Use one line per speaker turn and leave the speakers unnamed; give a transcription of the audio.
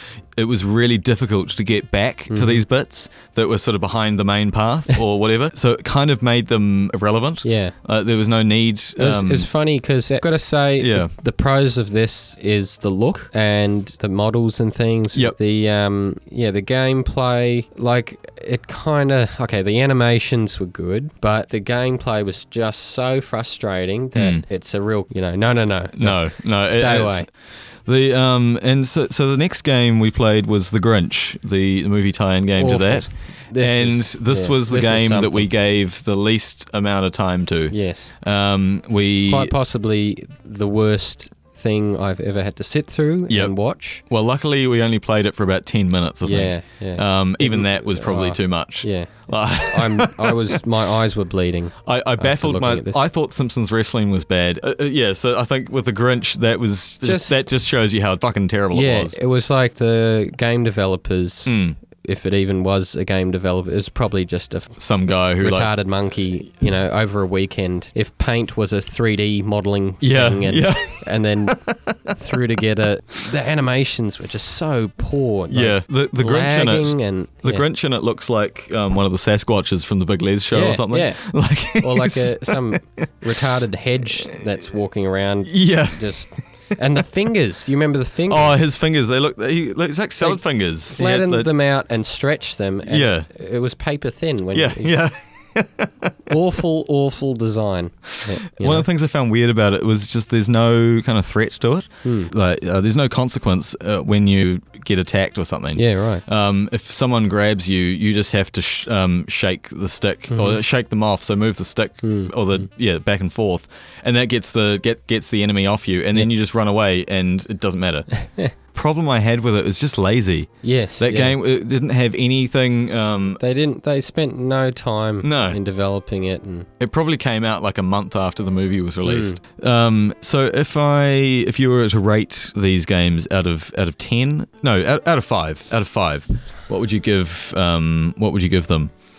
it was really difficult to get back
Mm-hmm.
to these bits that were sort of behind the main path or whatever. So it kind of made them irrelevant.
Yeah.
Uh, there was no need.
It was,
um,
it was funny because I've got to say,
yeah.
the, the pros of this is the look and the models and things.
Yep.
The um yeah, the gameplay like it kind of okay, the animations were good, but the gameplay was just so frustrating that
Mm.
it's a real, you know, no no no.
No, no. it-
Stay
it's-
away.
The um and so so the next game we played was The Grinch, the, the movie tie-in game
Awful.
to that.
This
and
is-
this
yeah,
was the
this is
game that we
something.
gave the least amount of time to.
Yes.
Um, we
Quite possibly the worst thing I've ever had to sit through
Yep.
and watch.
well, luckily we only played it for about ten minutes. I
Yeah,
think.
yeah.
Um, even that was probably
Oh,
too much.
yeah.
Like,
I'm I was my eyes were bleeding.
I, I baffled
looking
my.
at this.
I thought Simpsons wrestling was bad. Uh, uh, yeah, so I think with the Grinch, that was just,
Just-
that just shows you how fucking terrible
yeah,
it was.
like the game developers,
Mm.
if it even was a game developer, it was probably just a f-
Some guy who like
retarded monkey, you know, over a weekend. If paint was a 3D modeling
Yeah,
thing and,
yeah.
and then threw together, the animations were just so poor. like
yeah, the the Grinch in it.
lagging and
The
yeah.
Grinch in it looks like um, one of the Sasquatches from the Big Les show
Yeah,
or something.
yeah.
Like
Or like
he's-
a, some retarded hedge that's walking around
yeah.
just. And the fingers. You remember the fingers?
Oh, his fingers. They look. He looks like salad
They
fingers. He had
Flattened
the-
them out and stretched them. And
Yeah.
It was paper thin when
Yeah,
you,
yeah.
awful, awful design. Yeah, you
One
know.
of the things I found weird about it was just there's no kind of threat to it.
Hmm.
Like uh, there's no consequence uh, when you get attacked or something.
yeah, right.
Um, if someone grabs you, you just have to sh- um, shake the stick or shake them off. So move the stick or the yeah back and forth, and that gets the get gets the enemy off you, and then you just run away, and it doesn't matter. Problem I had with it was just lazy.
Yes.
That
yeah.
game it didn't have anything. Um,
They didn't. They spent no time
No.
in developing it, and
it probably came out like a month after the movie was released. Um, so if I if you were to rate these games out of out of ten, no, out, out of five, out of five, what would you give? Um, what would you give them?